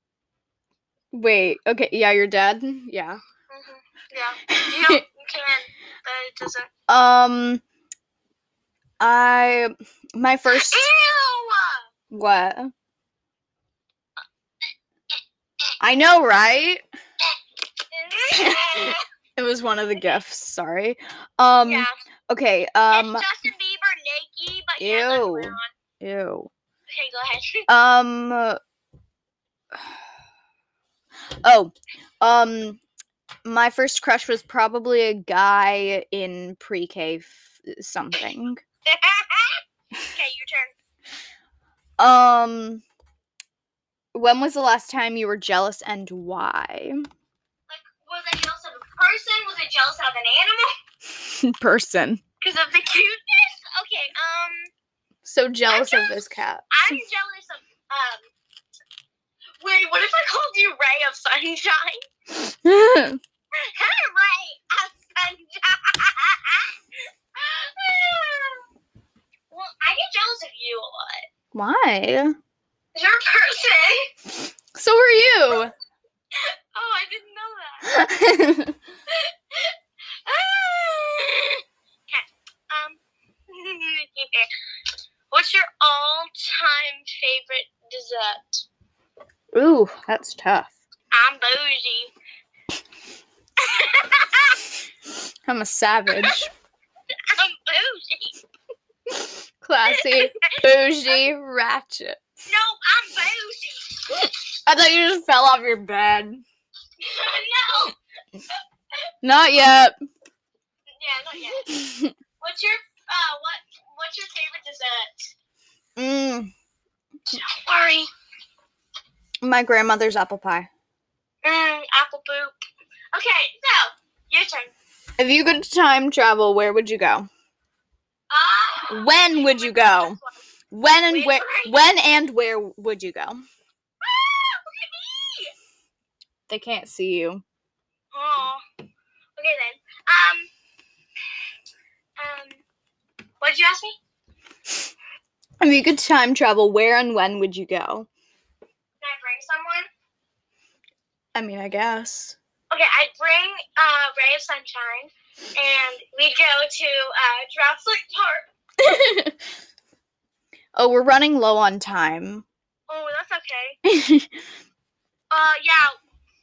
Wait. Okay. Yeah, your dad. Yeah. hmm Yeah, you know you can, but it doesn't. Um I my first Ew! what? I know, right? It was one of the gifts, sorry. Um yeah, okay, um, um it's Justin Bieber naked, but yeah, that's what Ew. we're on. ew. Okay, go ahead. Um uh, Oh, um my first crush was probably a guy in pre-K f- something. okay, your turn. Um when was the last time you were jealous and why? Like, was I jealous of a person? Was I jealous of an animal? Person. Because of the cuteness? Okay, um. So jealous of jealous- this cat. I'm jealous of um. Wait, what if I called you Ray of Sunshine? Ray of Sunshine. well, I get jealous of you a lot. Why? You're a person. So are you. Oh, I didn't know that. okay. Um. What's your all-time favorite dessert? Ooh, that's tough. I'm bougie. I'm a savage. I'm bougie. Classy, bougie, ratchet. No, I'm bougie. I thought you just fell off your bed. no. Not yet. Yeah, not yet. What's your uh what what's your favorite dessert? mm, Don't worry. my grandmother's apple pie. Mm, apple boop. Okay, so your turn. If you could time travel, where would you go? Ah. When would you go? When and Wait, where? right. When and where would you go? Ah, They can't see you. Oh. Okay then. Um. Um. What did you ask me? If you could time travel, where and when would you go? Can I bring someone? I mean, I guess. Okay, I'd bring uh Ray of Sunshine, and we'd go to uh Droplet Park. oh, we're running low on time. Oh, that's okay. Uh, yeah.